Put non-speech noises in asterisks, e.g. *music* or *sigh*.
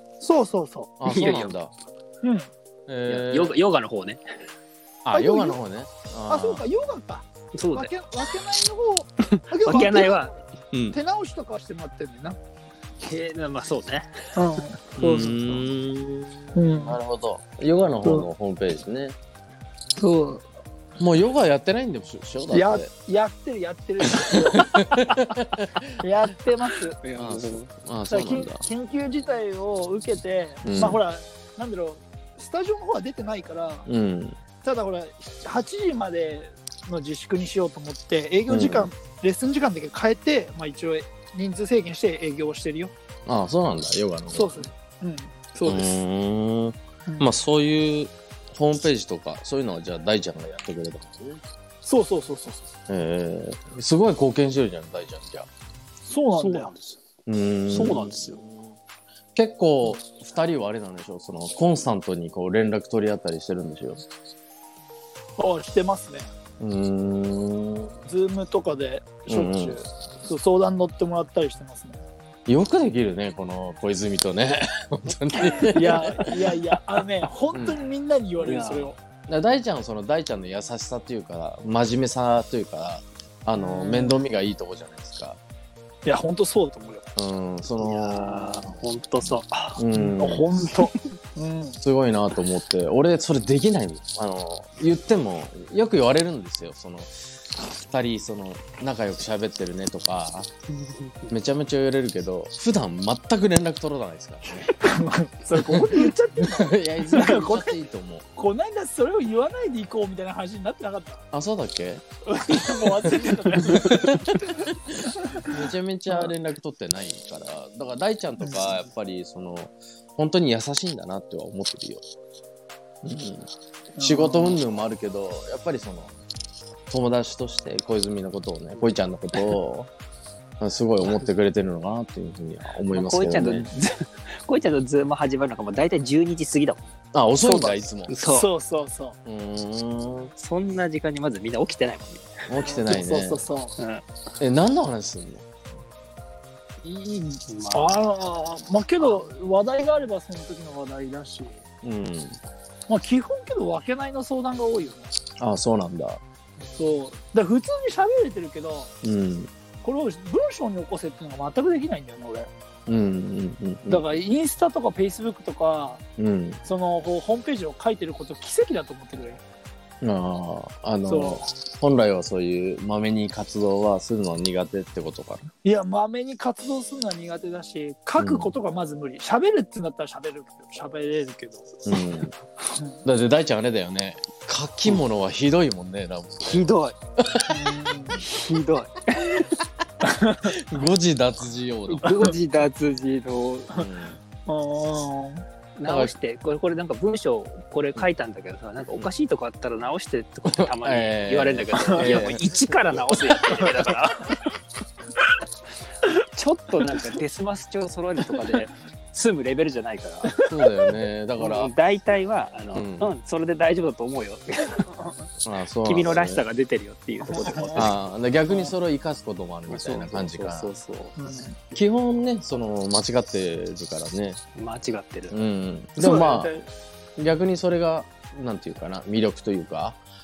そうそうそあいそやういやなんだう。うん。いやえーヨガヨガの方ね。あヨガの方ねあ、そうか、ヨガか。そうわだよ。け、わけないの *laughs* 方。だけどわけない。は、うん手直しとかはしてもらってんねんな。えーまあそうね。うーんうん。なるほどヨガの方のホームページねそもうヨガやってないんでしょうん。だやって、やってる、や *laughs* ってる。やってます。いやあもうあそうなん緊だ緊急事態を受けて、うんまあほら、なんだろう、スタジオの方は出てないから、うんただほら、8時までの自粛にしようと思って、営業時間、うレッスン時間だけ変えて、まあ一応、人数制限して営業をしてるよ。あそうなんだヨガの方そうそう。うん。そうです。ーんうんまあそういうホームページとかそういうのはじゃあ大ちゃんがやってくれたんですね。そうそうそうそう。えー、すごい貢献してるじゃん大ちゃんじゃあ。そうなそんうだなよん。ですよ。うーそうなんですよ。結構2人はあれなんでしょうそのコンスタントにこう連絡取り合ったりしてるんでしょう。あしてますね。うーんズームとかでしょっちゅう、そう相談乗ってもらったりして *laughs* ますね。よくできるねこの小泉と *laughs* ね本当にいや、いやいや、あのね、本当にみんなに言われうる、んそれを。だから大ちゃんはその大ちゃんの優しさというか真面目さというかあのうん面倒見がいいとこじゃないですか。いや、本当そうだと思うよ。うんそいのや本当そう。うん本 *laughs* 当。うん。すごいなと思って俺それできないあの言ってもよく言われるんですよその2人その仲良く喋ってるねとかめちゃめちゃ言われるけど普段全く連絡取らないですかそれここで言っちゃって、らね *laughs* いやいつも言っちゃっていいと思うこないだそれを言わないでいこうみたいな話になってなか *laughs* った。あそうだっもけう忘れてたね。めちゃめちゃ連絡取ってないからだから大ちゃんとかやっぱりその本当に優しいんだなっては思ってるよ、うん、仕事云々もあるけどやっぱりその友達として小泉のことをね恋ちゃんのことをすごい思ってくれてるのかなっていうふうには思いまあますこけいちゃどんと *laughs* ね、こいちゃんとズーム始まるのがもう大体12時過ぎだもん。あ遅いんだいつもそうそうそうそう。うーんそんな時間にまずみんな起きてないもんね。起きてないねそうそうそう。え何の話するのいい、まあ、ああ、まあけど、話題があればその時の話題だし、うんまあ基本けど、分けないの相談が多いよね。あそうなんだそう。だから普通に喋れてるけど、うんこれを文章に起こせっていうのが全くできないんだよね、俺。うんうんうんうんだからインスタとかフェイスブックとか、うんそのこうホームページを書いてること奇跡だと思ってくれ。あああのそ本来はそういうまめに活動はするのは苦手ってことかいや、まめに活動するのは苦手だし、書くことがまず無理。喋、るってなったら喋るけど、喋れるけど。な、うん、だって大ちゃんあれだよね書き物はひどいもんね、ラモひどい。 *laughs* ひどい。ン。誤字脱字用の。誤字脱字のううんん直して、これ、これなんか文章、これ書いたんだけどさ、なんかおかしいとこあったら直してってことたまにええ言われるんだけど、ええいや、もう一から直せよって言ってだから。 *laughs* ちょっとなんかデスマス調揃えるとかで済むレベルじゃないから。そうだよね。だ *laughs* から、大体はあの、ううんんそれで大丈夫だと思うよあそうなんですね君のらしさが出てるよっていうところでもあで逆にそれを生かすこともあるみたいな感じかそうそうそうう基本ねその間違ってるからね、そう間違ってる、うん、んでもまそうだよねあ逆にそれがなんていうかな魅力というか